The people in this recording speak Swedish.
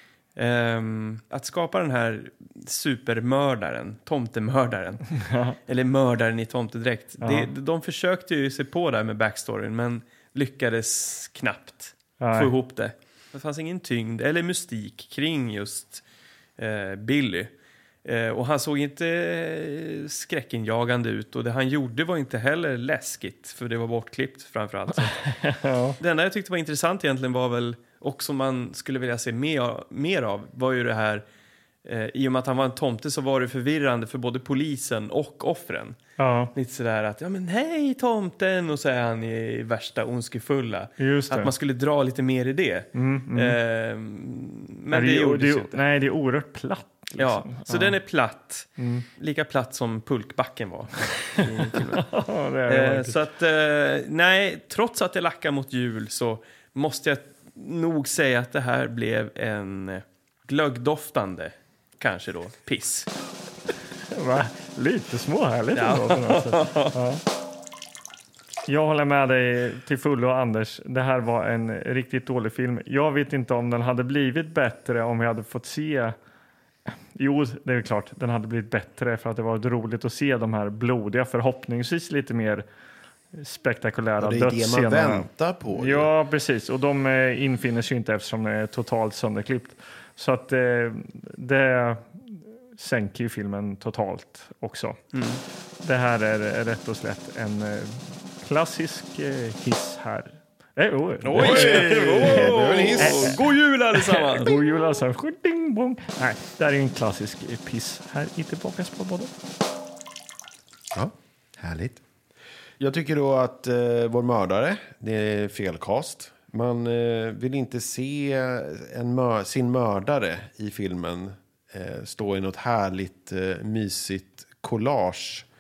Ehm, att skapa den här supermördaren, tomtemördaren, eller mördaren i tomtedräkt. Det, de försökte ju se på där med backstoryn men lyckades knappt Nej. få ihop det. Det fanns ingen tyngd eller mystik kring just eh, Billy. Eh, och han såg inte eh, skräckinjagande ut och det han gjorde var inte heller läskigt för det var bortklippt framförallt. Det enda jag tyckte var intressant egentligen var väl, och som man skulle vilja se mer, mer av, var ju det här Eh, I och med att han var en tomte så var det förvirrande för både polisen och offren. Ja, Lite sådär att ja men hej tomten och så är han i värsta ondskefulla. just det. Att man skulle dra lite mer i det. Eh, Nej, men det, gjordes det, ju är- inte. Nej, det är oerhört platt. Ja, Liksom. så den är platt. Mm. Lika platt som pulkbacken var. i filmen. Ja, det är eh, det. så att, eh, nej, trots att det lackar mot jul så måste jag nog säga att det här blev en eh, glöggdoftande, kanske då, piss. Va? Lite småhärligt ändå. på något sätt. Ja. Jag håller med dig till fullo, Anders. Det här var en riktigt dålig film. Jag vet inte om den hade blivit bättre om jag hade fått se... Jo, det är klart, den hade blivit bättre för att det var roligt att se de här blodiga, förhoppningsvis lite mer spektakulära Och det är det man dödsscenerna. väntar på. ju. Ja, precis. Och de eh, infinner sig ju inte eftersom det är totalt sönderklippt. Så att eh, det sänker ju filmen totalt också. Det här är eh, rätt och slätt en eh, klassisk eh, hiss här. Eh, oj. Oj! var en hiss. Oh, god jul allesammans! God jul alltså. Ding, bong. Nej, det här är en klassisk eh, piss här i Tillbaka på både. Ja, härligt. Jag tycker då att eh, vår mördare, det är felkast. Man eh, vill inte se en mör- sin mördare i filmen eh, stå i något härligt, eh, mysigt collage